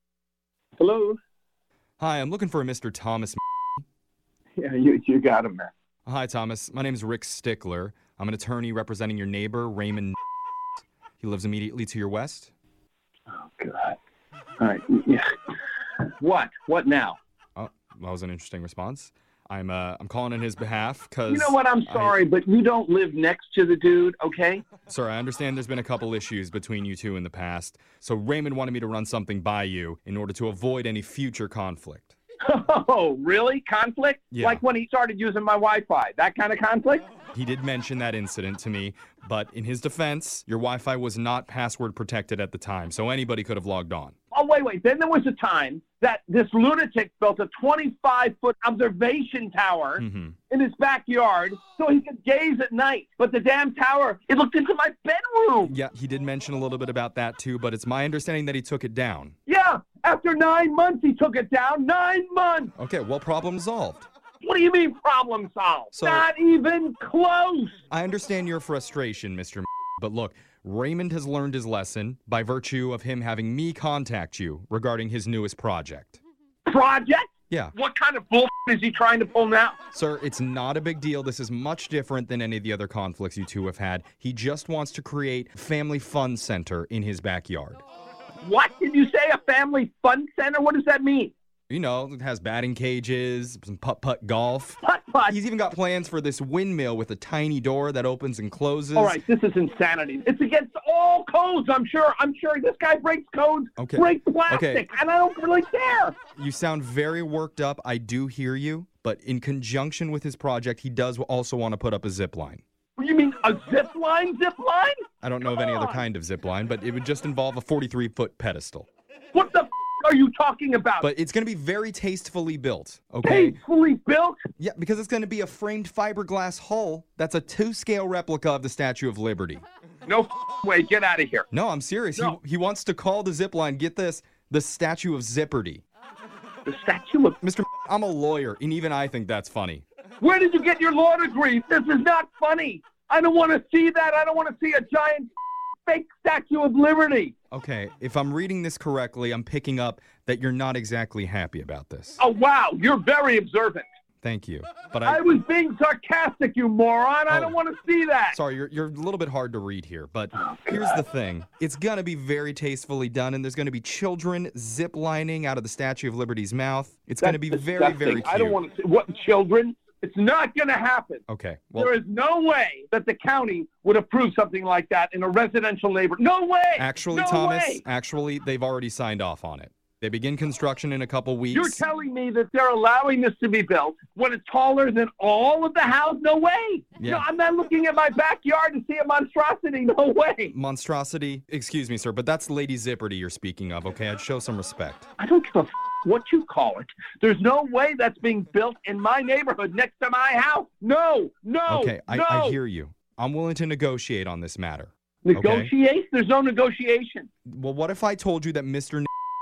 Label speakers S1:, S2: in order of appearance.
S1: Hello.
S2: Hi, I'm looking for a Mr. Thomas.
S1: Yeah, you you got him, man.
S2: Hi, Thomas. My name is Rick Stickler. I'm an attorney representing your neighbor, Raymond. He lives immediately to your west.
S1: Oh God. All right. Yeah. What? What now?
S2: Oh, that was an interesting response. I'm uh, I'm calling in his behalf because
S1: You know what? I'm sorry, but you don't live next to the dude, okay?
S2: Sir, I understand there's been a couple issues between you two in the past, so Raymond wanted me to run something by you in order to avoid any future conflict.
S1: Oh, really? Conflict?
S2: Yeah.
S1: Like when he started using my Wi-Fi? That kind of conflict?
S2: He did mention that incident to me, but in his defense, your Wi Fi was not password protected at the time, so anybody could have logged on.
S1: Oh, wait, wait. Then there was a time that this lunatic built a 25-foot observation tower
S2: hmm
S1: in his backyard so he could gaze at night. But the damn tower, it looked into my bedroom.
S2: Yeah, he did mention a little bit about that too, but it's my understanding that he took it down.
S1: Yeah. After nine months, he took it down. Nine months.
S2: Okay, well, problem solved.
S1: What do you mean problem solved?
S2: So-
S1: Not even close.
S2: I understand your frustration, Mr. But look, Raymond has learned his lesson by virtue of him having me contact you regarding his newest project.
S1: Project?
S2: Yeah.
S1: What kind of bull is he trying to pull now?
S2: Sir, it's not a big deal. This is much different than any of the other conflicts you two have had. He just wants to create family fun center in his backyard.
S1: What did you say? A family fun center? What does that mean?
S2: You know, it has batting cages, some putt-putt golf.
S1: Putt putt.
S2: He's even got plans for this windmill with a tiny door that opens and closes.
S1: All right, this is insanity. It's against all codes. I'm sure. I'm sure this guy breaks codes,
S2: Okay.
S1: breaks plastic,
S2: Okay.
S1: and I don't really care.
S2: You sound very worked up. I do hear you, but in conjunction with his project, he does also want to put up a zip line.
S1: You mean a zip line? Zip line?
S2: I don't know of any other
S1: on.
S2: kind of zip line, but it would just involve a 43 foot pedestal.
S1: What the f- are you talking about?
S2: But it's going to be very tastefully built, okay?
S1: Tastefully built?
S2: Yeah, because it's going to be a framed fiberglass hull that's a two scale replica of the Statue of Liberty.
S1: No f- way. Get out of here.
S2: No, I'm serious.
S1: No.
S2: He, he wants to call the zip line, get this, the Statue of Zipperty.
S1: The statue of.
S2: Mr. I'm a lawyer, and even I think that's funny.
S1: Where did you get your law degree? This is not funny. I don't want to see that. I don't want to see a giant fake Statue of Liberty.
S2: Okay, if I'm reading this correctly, I'm picking up that you're not exactly happy about this.
S1: Oh, wow. You're very observant.
S2: Thank you. But I,
S1: I was being sarcastic, you moron. I
S2: Oh.
S1: don't want to see that.
S2: sorry, you're, you're a little bit hard to read here,
S1: Oh,
S2: but here's the thing. It's going to be very tastefully done, and there's going to be children zip lining out of the Statue of Liberty's mouth. It's going to be
S1: That's
S2: very,
S1: disgusting.
S2: very cute.
S1: I don't want to see. What, children? It's not going to happen.
S2: Okay, well,
S1: there is no way that the county would approve something like that in a residential neighbor. No way.
S2: actually,
S1: No
S2: Thomas,
S1: way.
S2: actually, they've already signed off on it. They begin construction in a couple weeks.
S1: You're telling me that they're allowing this to be built when it's taller than all of the house? No way.
S2: Yeah.
S1: No, I'm not looking at my backyard to see a monstrosity. No way.
S2: Monstrosity, excuse me, sir, but that's Lady Zipperty you're speaking of, okay? I'd show some respect.
S1: I don't give a f- what you call it. There's no way that's being built in my neighborhood next to my house. No, no,
S2: okay, I,
S1: no.
S2: I hear you. I'm willing to negotiate on this matter.
S1: Negotiate? There's no negotiation.
S2: Well, what if I told you that Mr.